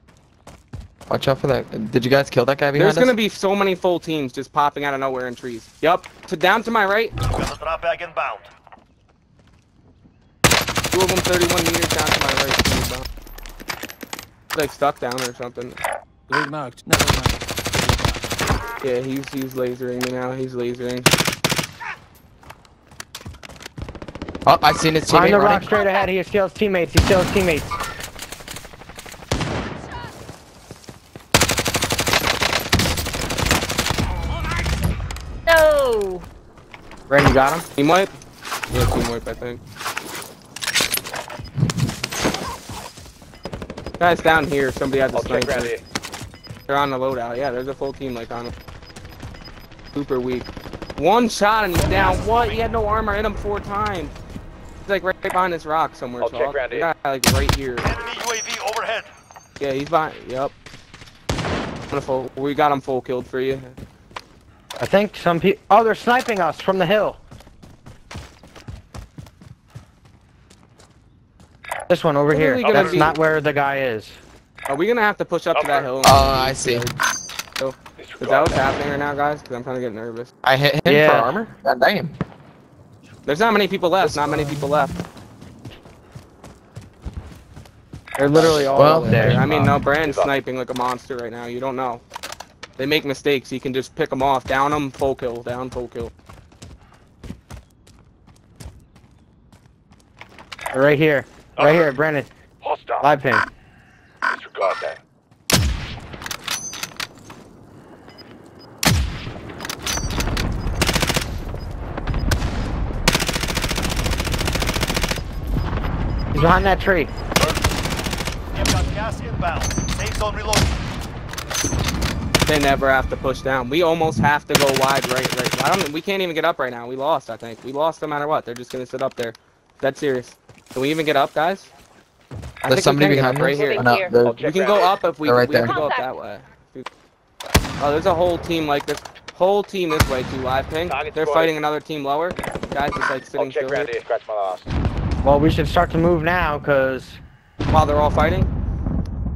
Watch out for that. Did you guys kill that guy behind There's us? gonna be so many full teams just popping out of nowhere in trees. Yup. To down to my right. Got the drop bag inbound. Two of them 31 meters down to my right. He's down. Like stuck down or something. Lead marked. Never mind. Yeah, he's he's lasering me now. He's lasering. Oh, I seen his Behind teammate the rock running. straight ahead. He steals teammates. He steals teammates. No! Brandon, you got him? Team wipe? Yeah, team wipe, I think. Guys down here, somebody has a I'll check sniper. around. They're on the loadout. Yeah, there's a full team like on him. Super weak. One shot and he's down. What? He had no armor in him four times. He's like right behind this rock somewhere. I'll check Chalk. around here. guy, like right here. Enemy UAV overhead. Yeah, he's behind. Yep. On a full- We got him full killed for you. I think some people. Oh, they're sniping us from the hill. This one over What here. we That's do? not where the guy is. Are we gonna have to push up to that hill? Oh, I see. Is that what's happening right now, guys? Because I'm kind of getting nervous. I hit him for armor. God damn. There's not many people left. Not many people left. They're literally all Well, over there. I mean, no, Brand's Give sniping like a monster right now. You don't know. They make mistakes. You can just pick them off. Down them, full kill. Down, full kill. Right here. Right uh-huh. here, Brandon. Hostile. Live ping. Disregard that. He's behind that tree. You've got gas inbound. Safe zone reloaded. They never have to push down. We almost have to go wide right, right. I don't. We can't even get up right now. We lost. I think we lost no matter what. They're just gonna sit up there. That's serious. Can we even get up, guys? I There's think we somebody can get behind up right us? here. Moving Oh, no, here. they're- We can go up if we, right we have to there. go up that way. Oh, there's a whole team like this. Whole team this way too. Live ping. Target They're spotted. fighting another team lower. Guys just like sitting still here here. Scratch my last. Well, we should start to move now, cause while they're all fighting.